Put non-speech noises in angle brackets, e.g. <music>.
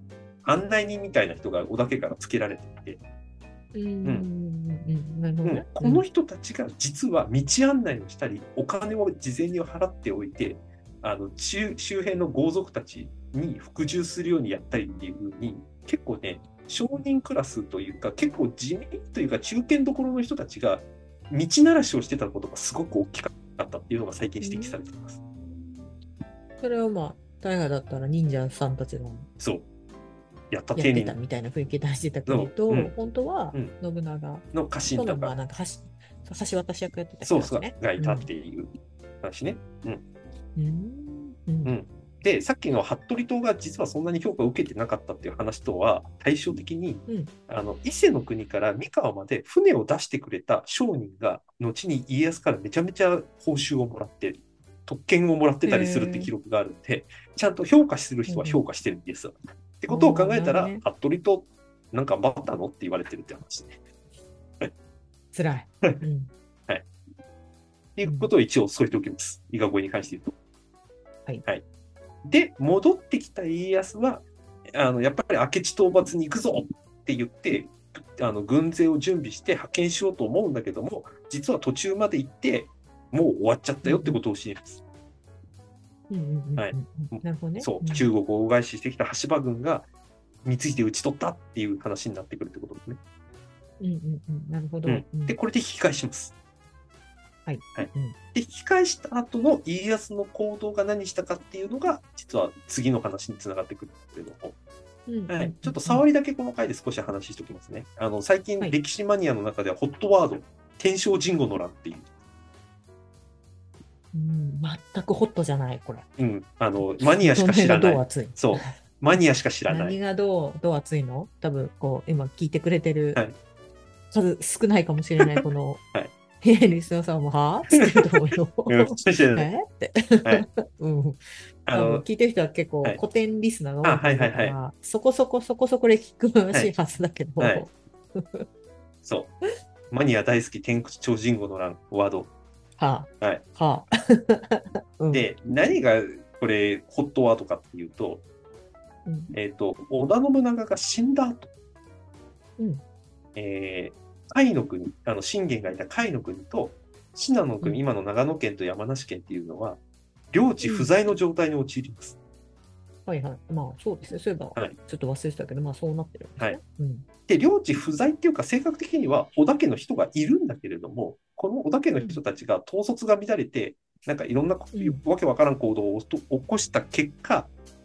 案内人みたいな人が織田家から付けられていて、うんうん、なるほどうねん。この人たちが実は道案内をしたり、お金を事前に払っておいて、あの周周辺の豪族たちに服従するようにやったりっていうふうに、結構ね、商人クラスというか、結構地味というか、中堅どころの人たちが道ならしをしてたことがすごく大きかったっていうのが最近指摘されています。それをまあ、大河だったら忍者さんたちのそう。やったや丁って寧たにみたいな雰囲気出してたけれど、うん本当はうん信長の家臣ととのまかあ、なんか橋橋渡し役やってた人そうですそうね。がいたっていう話ね。うんうんうんでさっきの服部党が実はそんなに評価を受けてなかったっていう話とは対照的に、うんあの伊勢の国から三河まで船を出してくれた商人が後に家康からめちゃめちゃ報酬をもらって特権をもらってたりするって記録があるんでちゃんと評価する人は評価してるんです。ってことを考えたら、なるほ服部党なんか頑張ったのって言われてるって話ね。辛い。うんっていうことを一応添えておきます。伊賀越えに関して言うと。はいで、戻ってきた家康は、あのやっぱり明智討伐に行くぞって言って、あの軍勢を準備して派遣しようと思うんだけども、実は途中まで行って、もう終わっちゃったよってことを知ります。うんうんうんうんはいなるほどね。そう、ん中国を大返ししてきた羽柴軍が光秀で討ち取ったっていう話になってくるってことですね。うんうんうん、なるほど。うんうんで、これで引き返します。はい。はいうんで、引き返した後の家康の行動が何したかっていうのが、実は次の話につながってくるんですけれども、うんはういん、ちょっと触りだけこの回で少し話しておきますね。あの最近、はい歴史マニアの中ではホットワード、天正神護の乱っていう、うん全くホットじゃない、これ。うん、あのマニアしか知らどのない。辺がどう熱いそう、マニアしか知らな何い。がどう、どう熱いの多分、こう、今聞いてくれてるはい数少ないかもしれない、このはい、部屋にすよさんも、はぁって言ってると思ううんよ。知らないえって。はいうん。ああのの、聞いてる人は結構はい古典リスナーが多いと思うかあはいはいら、そこそこそこそこで聞くらしいはずだけど、はいそう、マニア大好き天正神護の乱、ワード。はぁ、はいは <laughs> ぁ、うんで、何がこれ、ホットワードかっていうと、うんえっ、と、織田信長が死んだ後、うんえー甲斐の国、あの、信玄がいた甲斐の国と、信濃の国、うん今の長野県と山梨県っていうのは、領地不在の状態に陥ります。はいはい。まあ、そうですね。そういえば、はいちょっと忘れてたけど、まあ、そうなってるんですね。はいうん。で、領地不在っていうか、性格的には織田家の人がいるんだけれども、この織田家の人たちが統率が乱れて、なんかいろんなこうんわけわからん行動をと起こした結果、